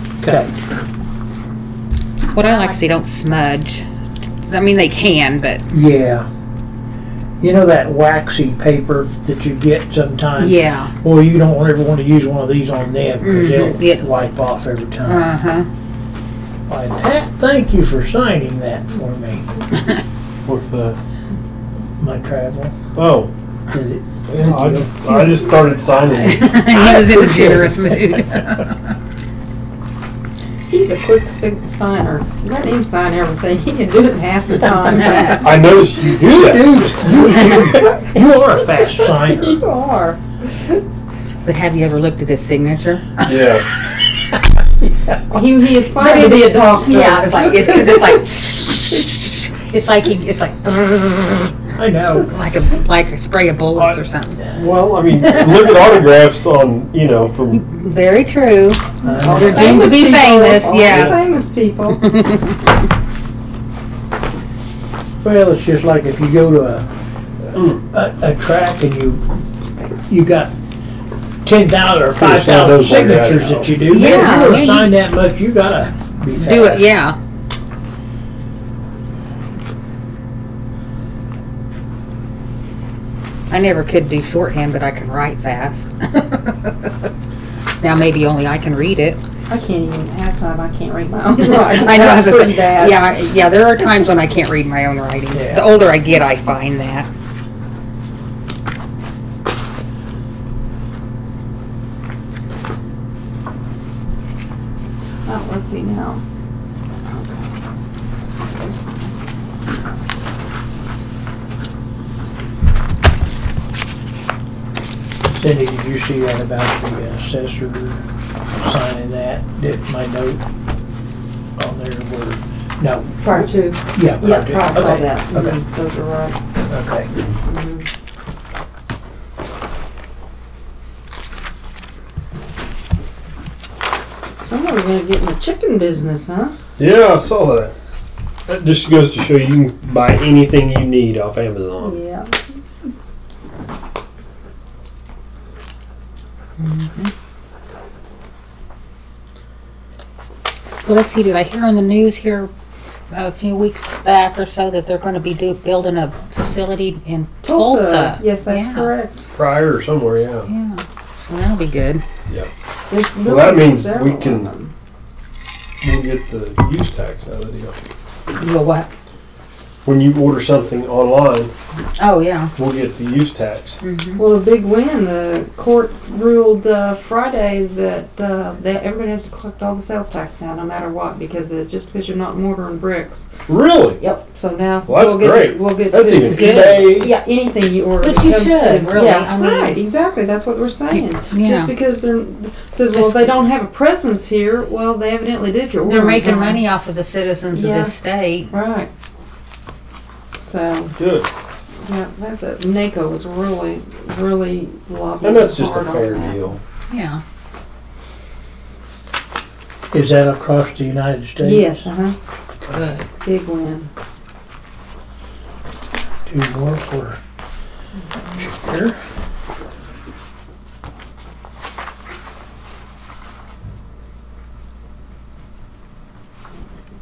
Okay. What I like to see, don't smudge. I mean, they can, but, Yeah. You know that waxy paper that you get sometimes? yeah, Well, you don't ever want to use one of these on them because Mhm, they'll yeah. wipe off every time. uh-huh. Why, Pat, thank you for signing that for me, With the, my travel. oh, Did it- yeah, I just, I just started signing. He was in a generous mood. He's a quick sig- signer. Let him sign everything. He can do it in half the time. I noticed you do that. Dude, you, you are a fast signer. you are. But have you ever looked at his signature? Yeah. He, he But aspired to be a doctor. Yeah, I was like, it's, cause it's like, it's like he, it's like, I know. like a, like a spray of bullets or something. Well, I mean, look at autographs on, you know, from, Very true. I know. We're doomed to be people. famous, All the yeah. famous people. Well, it's just like if you go to a, Hmm. a, a track and you, you got ten thousand or five thousand those like that signatures now. that you do. Yeah, Man, if yeah, you you- sign that much, you gotta be fast. Do it, yeah. I never could do shorthand, but I can write fast. Now maybe only I can read it. I can't even half time. I can't read my own writing. I know, I was That's gonna pretty say- bad. Yeah, I- yeah, there are times when I can't read my own writing. Yeah. The older I get, I find that. Oh, let's see now. Cindy, did you see that about the uh, assessor signing that? Did my note on there were, no, Part two. yeah. part Yeah, two. part saw Okay, that. Okay, Mhm, Those are right. okay. Someone's gonna get in the chicken business, huh? yeah, I saw that. That just goes to show you can buy anything you need off Amazon. Yeah. Well, let's see, did I hear on the news here a few weeks back or so that they're gonna be do, building a facility in Tulsa? Yes, that's Yeah, correct. Prior or somewhere, yeah. Yeah, so that'll be good. There's Well, that literally means several we can- of them. We'll get the use tax out of the deal. You know what? When you order something online, Oh, yeah. we'll get the use tax. Well, a big win. The court ruled uh, Friday that uh, that everybody has to collect all the sales tax now, no matter what, because it just because you're not mortar and bricks. Really? Yep. So now Well, that's we'll get great. we'll get That's to- even Good. eBay. Yeah, anything you order. But that you comes should, to- really. Yeah, I mean- right. Exactly. That's what we're saying. Yeah. Just because they're says, well, Just- they don't have a presence here. Well, they evidently do. If you're They're ordering making from 'em. money off of the citizens of Yeah. this state. Right. So. Good. Yeah, that's it. NACO was really, really lobbying And that's just a hard on fair that. deal. Yeah. Is that across the United States? Yes, uh-huh. Good. Big win. Two more for Shaker.